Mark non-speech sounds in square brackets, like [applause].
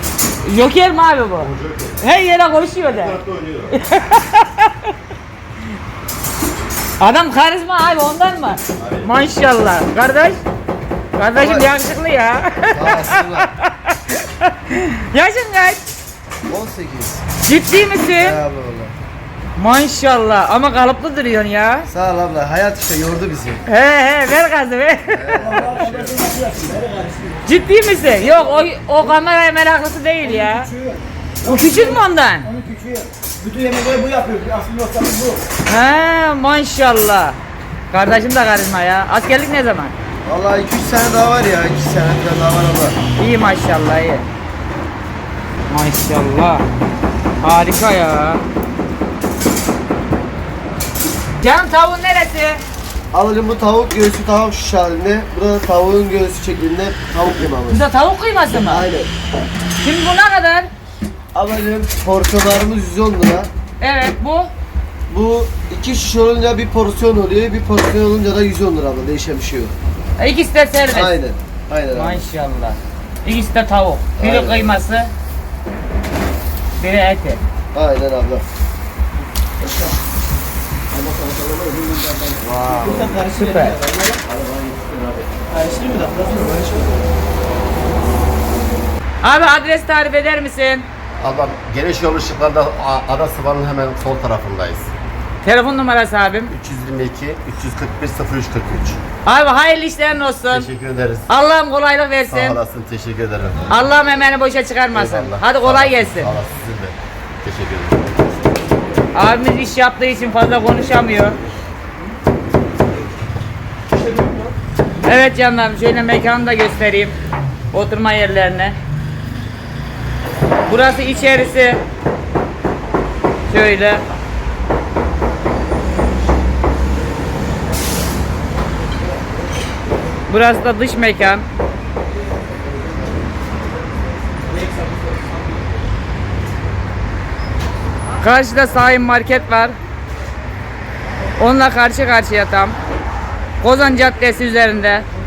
Joker mi abi bu? Her yere koşuyor da. Adam karizma abi ondan mı? Maşallah. Kardeş. Kardeşim Vay. yakışıklı ya. [laughs] Yaşın kaç? 18. Ciddi misin? Valla. Maşallah ama kalıplı duruyorsun ya. Sağ ol abla. Hayat işte yordu bizi. He he ver gazı ver. Ciddi misin? Yok o, o kameraya meraklısı değil ya. O küçük mü ondan? Onun küçüğü. Bütün yemekleri bu yapıyor. Aslında ortamı bu. He maşallah. Kardeşim de karizma ya. Askerlik ne zaman? Vallahi 2-3 sene daha var ya. 2 sene falan daha var ama. İyi maşallah iyi. Maşallah. Harika ya. Canım tavuğun neresi? Alalım bu tavuk göğsü tavuk şiş halinde. Burada tavuğun göğsü şeklinde tavuk yemamız. Bu da tavuk kıyması mı? Aynen. Şimdi bu ne kadar? Alalım porsiyonlarımız 110 lira. Evet bu. Bu iki şiş olunca bir porsiyon oluyor. Bir porsiyon olunca da 110 lira abla. Değişen bir şey yok. İkisi de serbest. Aynen. Aynen abi. Maşallah. İkisi de tavuk. Biri Aynen. kıyması. Biri eti. Aynen abla. Süper. Abi adres tarif eder misin? Ablam geniş yol ışıklarında A- Ada Sıvan'ın hemen sol tarafındayız. Telefon numarası abim. 322 341 0343. Abi hayırlı işlerin olsun. Teşekkür ederiz. Allah'ım kolaylık Sağ versin. olasın. Teşekkür ederim. Allah'ım emeğini boşa çıkarmasın. Eyvallah. Hadi Sağ kolay olasın. gelsin. Sağ olasın. Sizin de. Teşekkür ederim. Abimiz iş yaptığı için fazla konuşamıyor. Evet canlarım şöyle mekanı da göstereyim. Oturma yerlerine. Burası içerisi. Şöyle. Burası da dış mekan. Karşıda sahim market var. Onunla karşı karşıya tam. Kozan Caddesi üzerinde.